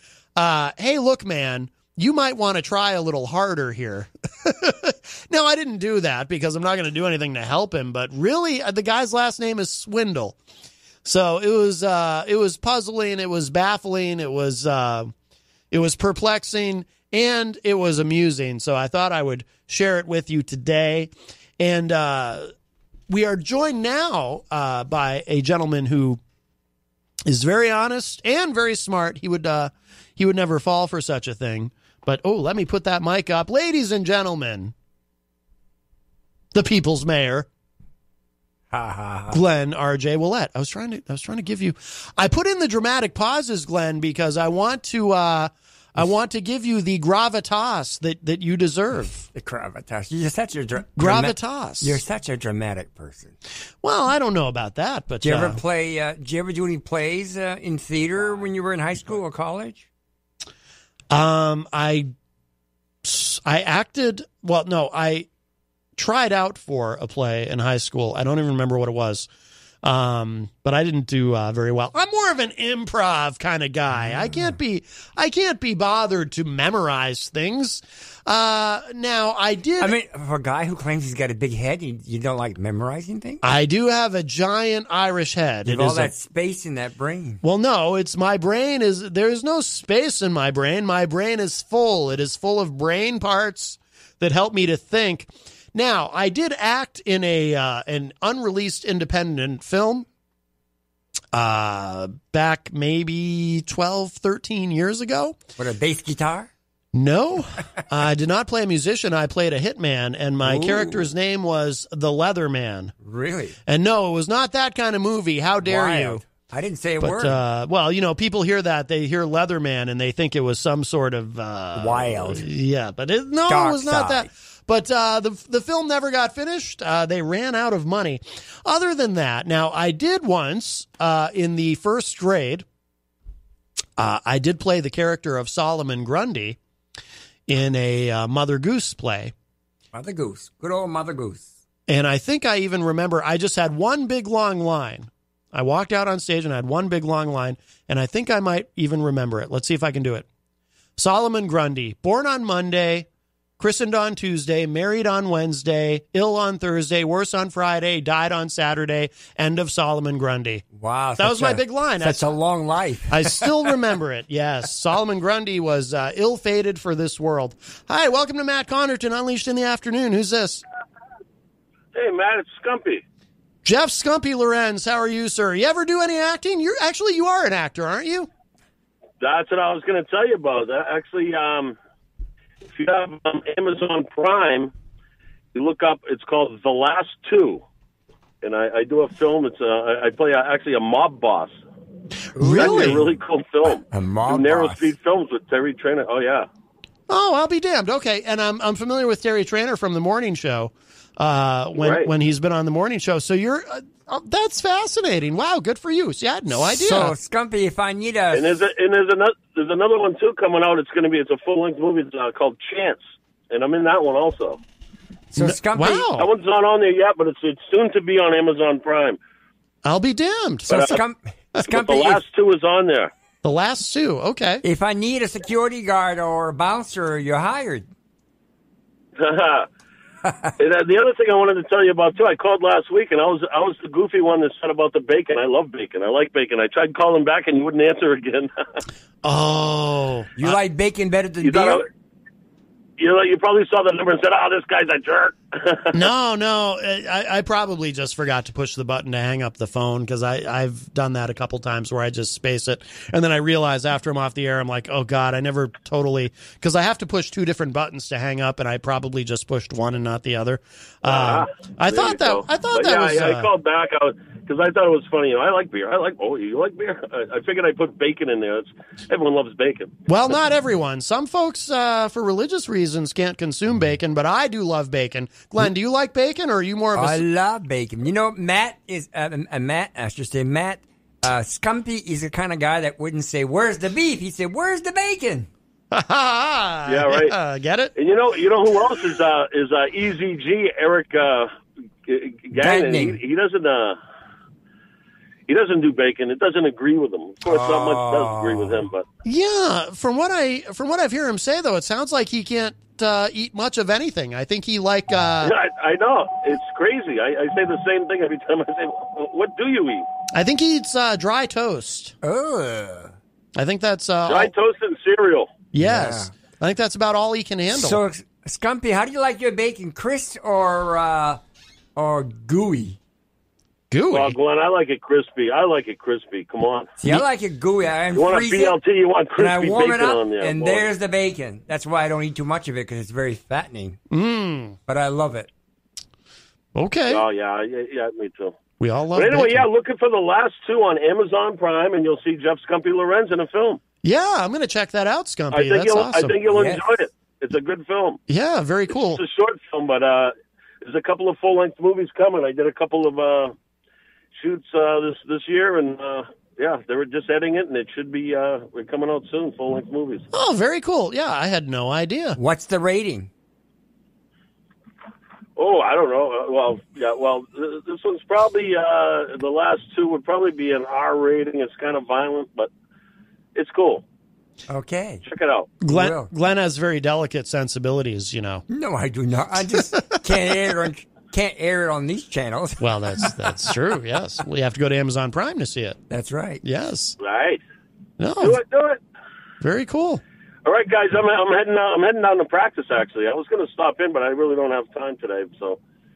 uh, hey, look, man, you might want to try a little harder here. no, I didn't do that because I'm not going to do anything to help him. But really, uh, the guy's last name is Swindle. So it was uh, it was puzzling, it was baffling, it was uh, it was perplexing, and it was amusing. So I thought I would share it with you today. And uh, we are joined now uh, by a gentleman who is very honest and very smart. He would uh, he would never fall for such a thing. But oh, let me put that mic up. Ladies and gentlemen, the people's mayor. Glenn RJ Ouellette. I was trying to I was trying to give you I put in the dramatic pauses, Glenn, because I want to uh I want to give you the gravitas that, that you deserve. The gravitas. You're such a dra- gravitas. You're such a dramatic person. Well, I don't know about that, but do you uh, ever play? Uh, did you ever do any plays uh, in theater when you were in high school or college? Um, I, I acted. Well, no, I tried out for a play in high school. I don't even remember what it was. Um, but I didn't do uh, very well. I'm more of an improv kind of guy. I can't be. I can't be bothered to memorize things. Uh, now I did. I mean, for a guy who claims he's got a big head, you, you don't like memorizing things. I do have a giant Irish head. You have It all is a- that space in that brain. Well, no, it's my brain is there's no space in my brain. My brain is full. It is full of brain parts that help me to think. Now, I did act in a uh, an unreleased independent film uh back maybe 12 13 years ago. What a bass guitar. No, I did not play a musician. I played a hitman, and my Ooh. character's name was the Leatherman. Really? And no, it was not that kind of movie. How dare you? I didn't say a But word. uh, well, you know, people hear that they hear Leatherman and they think it was some sort of uh, Wild. Yeah, but it, no, Dark it was not side. that. But uh, the the film never got finished. Uh, they ran out of money. Other than that, now I did once uh, in the first grade. Uh, I did play the character of Solomon Grundy in a uh, Mother Goose play. Mother Goose. Good old Mother Goose. And I think I even remember I just had one big long line. I walked out on stage and I had one big long line, and I think I might even remember it. Let's see if I can do it. Solomon Grundy, born on Monday, christened on Tuesday, married on Wednesday, ill on Thursday, worse on Friday, died on Saturday. End of Solomon Grundy. Wow. That was my a- big line. That's a long life. I still remember it. Yes, Solomon Grundy was uh, ill-fated for this world. Hi, welcome to Matt Connarton, Unleashed in the Afternoon. Who's this? Hey, Matt, it's Scumpy. Jeff Scumpy Lorenz, how are you, sir? You ever do any acting? You're actually you are an actor, aren't you? That's what I was going to tell you about. Actually, um, if you have um, Amazon Prime, you look up. It's called The Last Two, and I, I do a film. It's a, I I play a, actually a mob boss. It's actually Really? a really cool film. A mob do narrow boss. speed films with Terry Trainer. Oh yeah. Oh, I'll be damned. Okay, and I'm I'm familiar with Terry Trainer from the morning show. Uh, when Right. when he's been on the morning show, so you're uh, oh, that's fascinating. Wow, good for you. See, I had no idea. So, Scumpy, if I need a. And there's a, and there's another there's another one too coming out. It's going to be it's a full length movie. It's uh, called Chance, and I'm in that one also. So, Scumpy. wow. That one's not on there yet, but it's it's soon to be on Amazon Prime. I'll be damned. So, But, uh, Scump, But Scumpy, the last two is on there. the last two. Okay. if, if I need a security guard or a bouncer, you're hired. and uh, the other thing I wanted to tell you about too, I called last week, and I was I was the goofy one that said about the bacon. I love bacon. I like bacon. I tried calling back, and you wouldn't answer again. Oh, You like bacon better than you beer? you know, you probably saw the number and said, "Oh, this guy's a jerk." no, no. I, I probably just forgot to push the button to hang up the phone because I've done that a couple times where I just space it. And then I realize after I'm off the air, I'm like, oh, God, I never totally. Because I have to push two different buttons to hang up, and I probably just pushed one and not the other. Uh, I thought that. I thought But that yeah, was. I, I uh, called back out because I thought it was funny. You know, I like beer. I like. Oh, you like beer? I, I figured I put bacon in there. It's, everyone loves bacon. Well, not everyone. Some folks, uh, for religious reasons, can't consume bacon, but I do love bacon. Glenn, do you like bacon, or are you more of a? I love bacon. You know, Matt is uh, uh, Matt. I should say Matt uh, Scumpy is the kind of guy that wouldn't say, "Where's the beef?" He said, "Where's the bacon?" Yeah, right. Yeah, get it? And you know, you know who else is uh, is uh, EZG Eric uh, G- Gagnon. Gagnon. He, he doesn't uh, he doesn't do bacon. It doesn't agree with him. Of course, not much does agree with him, but Yeah, from what I from what I've heard him say though, it sounds like he can't uh, eat much of anything. I think he like. Uh, I, I know it's crazy. I, I say the same thing every time. I say, "What do you eat?" I think he eats uh, dry toast. Oh, I think that's uh, Dry all- toast and cereal. yes. I think that's about all he can handle. so Scumpy, how do you like your bacon, crisp or uh, or gooey? Gooey. Well, Glenn, I like it crispy. I like it crispy. Come on. See, I like it gooey. I You want a freeze it, You want and I crispy warm it bacon up, on there, and boy. there's the bacon. That's why I don't eat too much of it because it's very fattening. Mm, But I love it. okay. Oh yeah, yeah, yeah, me too. we all love But anyway, bacon. yeah, looking for the last two on Amazon Prime, and you'll see Jeff Scumpy Lorenz in a film. Yeah, I'm going to check that out, Scumpy. I think that's you'll, awesome. I think you'll Yes. enjoy it. It's a good film. yeah, very cool. It's a short film, but uh, there's a couple of full length movies coming. I did a couple of uh, shoots uh, this this year, and uh, yeah, they were just editing it, and it should be uh, we're coming out soon. Full length movies. Oh, very cool. Yeah, I had no idea. What's the rating? Oh, I don't know. Uh, well, yeah, well, th- this one's probably uh, the last two would probably be an R rating. It's kind of violent, but it's cool. Okay. Check it out. Glenn, Glenn has very delicate sensibilities, you know. No, I do not. I just can't air it on can't air it on these channels. Well, that's that's true. Yes, we have to go to Amazon Prime to see it. That's right. Yes. Right. No. Do it. Do it. Very cool. All right, guys. I'm, I'm heading. Out, I'm heading down to practice. Actually, I was going to stop in, but I really don't have time today. So.